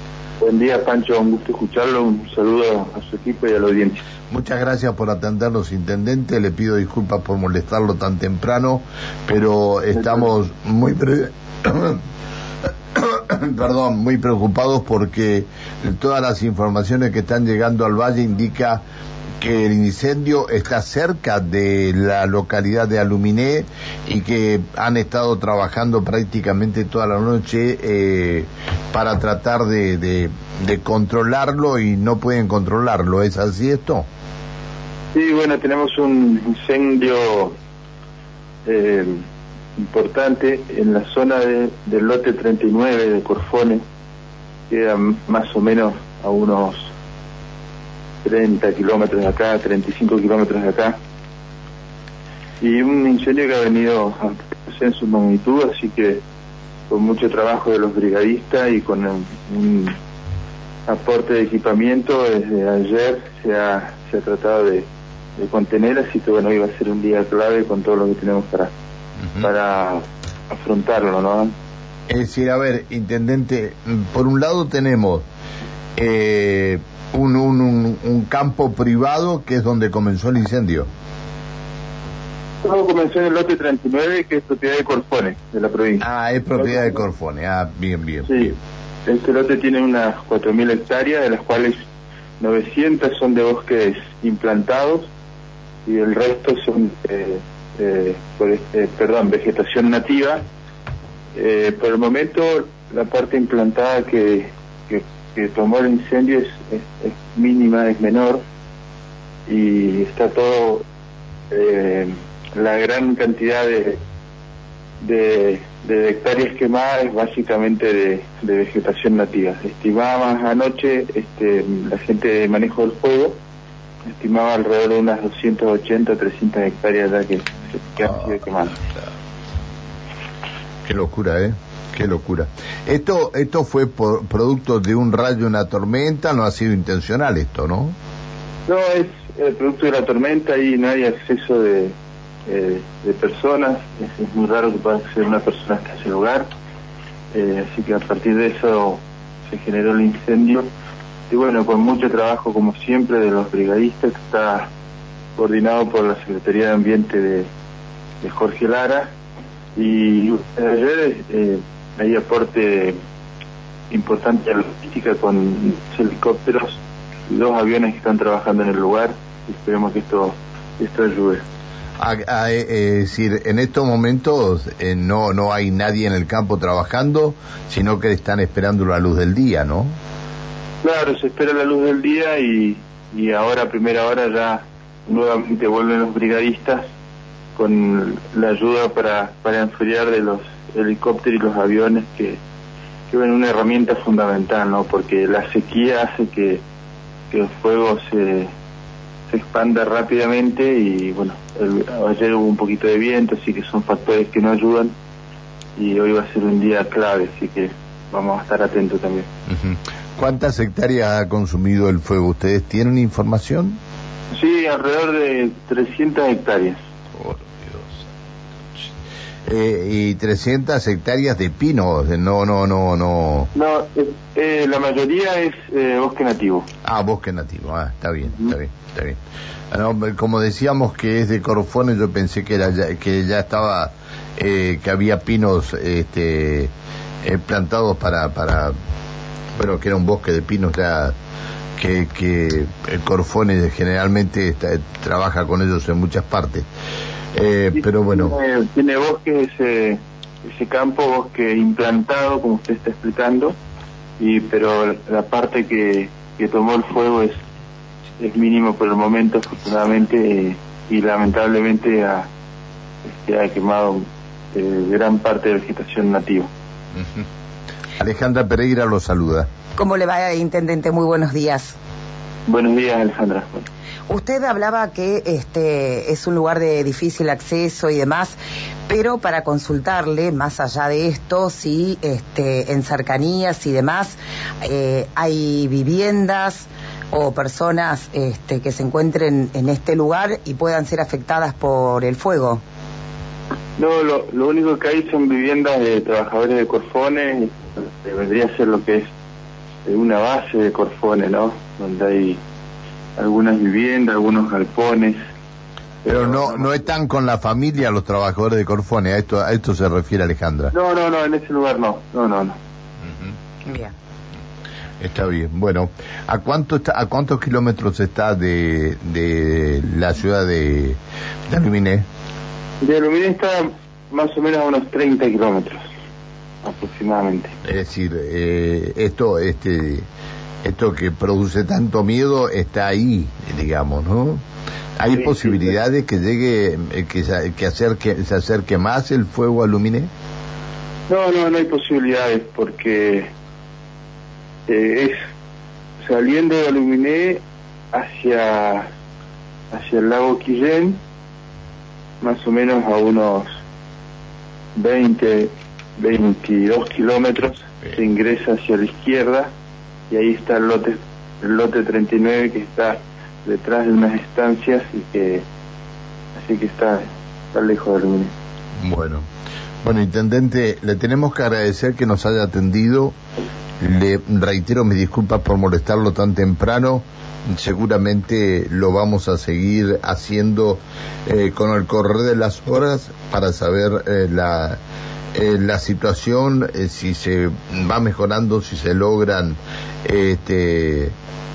Buen día, Pancho. Un gusto escucharlo. Un saludo a su equipo y a la audiencia. Muchas gracias por atendernos, intendente. Le pido disculpas por molestarlo tan temprano, pero estamos muy perdón, muy preocupados porque todas las informaciones que están llegando al valle indica que el incendio está cerca de la localidad de Aluminé y que han estado trabajando prácticamente toda la noche eh, para tratar de, de, controlarlo y no pueden controlarlo. ¿Es así esto? Sí, bueno, tenemos un incendio eh, importante en la zona del lote 39 de Corfone, queda más o menos a unos 30 kilómetros de acá, 35 kilómetros de acá, y un incendio que ha venido en su magnitud, así que con mucho trabajo de los brigadistas y con un aporte de equipamiento desde ayer se ha, se ha tratado de, contener, así que bueno, iba a ser un día clave con todo lo que tenemos para, para afrontarlo, ¿no? Es decir, a ver, intendente, por un lado tenemos eh, un, un, un, campo privado que es donde comenzó el incendio. Todo comenzó en el lote 39, que es propiedad de Corfone, de la provincia. Ah, es propiedad de Corfone, ah, bien, bien. Sí, este lote tiene unas 4.000 hectáreas, de las cuales 900 son de bosques implantados y el resto son, eh, eh, eh perdón, vegetación nativa. Eh, por el momento, la parte implantada que, que que tomó el incendio es, mínima, es menor y está todo, eh, la gran cantidad de, de, hectáreas quemadas es básicamente de, vegetación nativa. Estimaba anoche este, la gente de manejo del fuego, estimaba alrededor de unas 280, 300 hectáreas ya que han sido quemadas. Qué locura, ¿eh? Qué locura. Esto, esto fue por, producto de un rayo, una tormenta, no ha sido intencional esto, ¿no? No, es el producto de la tormenta y no hay acceso de, eh, personas. Es, muy raro que pueda ser una persona hasta ese lugar. Eh, así que a partir de eso se generó el incendio. Y bueno, con mucho trabajo, como siempre, de los brigadistas, que está coordinado por la Secretaría de Ambiente de Jorge Lara. Y ayer eh, hay aporte importante a la logística con helicópteros y dos aviones que están trabajando en el lugar esperemos que esto, esto ayude. Eh, es decir, en estos momentos eh, no, no hay nadie en el campo trabajando, sino que están esperando la luz del día, ¿no? Claro, se espera la luz del día y, y ahora, a primera hora, ya nuevamente vuelven los brigadistas con la ayuda para, para enfriar de los helicópteros y los aviones que, que ven una herramienta fundamental, ¿no? Porque la sequía hace que, el fuego se, se expanda rápidamente y bueno, ayer hubo un poquito de viento, así que son factores que no ayudan y hoy va a ser un día clave, así que vamos a estar atentos también. ¿Cuántas hectáreas ha consumido el fuego? ¿Ustedes tienen información? Sí, alrededor de 300 hectáreas. Eh, y 300 hectáreas de pinos. No, no, no, no. No, eh, eh, la mayoría es bosque nativo. Ah, bosque nativo. Ah, está bien, está bien, está bien. Como decíamos que es de Corfones, yo pensé que era ya, que ya estaba, que había pinos este, plantados para, para, bueno, que era un bosque de pinos ya que, que el Corfones generalmente trabaja con ellos en muchas partes. Eh, pero bueno. Tiene, bosque ese, ese campo, bosque implantado, como usted está explicando, y pero la parte que, que tomó el fuego es, es mínimo por el momento, afortunadamente, y lamentablemente ha, este, ha quemado eh, gran parte de vegetación nativa. Alejandra Pereira lo saluda. ¿Cómo le va, intendente? Muy buenos días. Buenos días, Alejandra. Usted hablaba que este es un lugar de difícil acceso y demás, pero para consultarle, más allá de esto, si este, en cercanías y demás eh, hay viviendas o personas este, que se encuentren en este lugar y puedan ser afectadas por el fuego? No, lo, lo único que hay son viviendas de trabajadores de Corfone, vendría a ser lo que es eh, una base de Corfone, ¿no? Donde hay algunas viviendas, algunos galpones. Pero no no están con la familia los trabajadores de Corfone, a esto a esto se refiere Alejandra. No, no, no, en ese lugar no, no, no, no. Bien. Está bien. Bueno, ¿a cuánto está, a cuántos kilómetros está de, de la ciudad de, de Aluminé? De Aluminé está más o menos a unos 30 kilómetros aproximadamente. Es decir, eh, esto este esto que produce tanto miedo está ahí, digamos, ¿no? ¿Hay Sí, posibilidades que llegue, eh, que, se, que acerque, se acerque más el fuego a Luminé? No, no, no hay posibilidades porque eh, es saliendo de Aluminé hacia, hacia el lago Quillén, más o menos a unos 20, 22 kilómetros, se ingresa hacia la izquierda y ahí está el lote, el lote 39 que está detrás de unas estancias y que así que está, está lejos de Aluminé. Bueno, bueno, intendente, le tenemos que agradecer que nos haya atendido. Le reitero mis disculpas por molestarlo tan temprano. Seguramente lo vamos a seguir haciendo eh, con el correr de las horas para saber eh, la, eh, la situación, eh, si se va mejorando, si se logran este,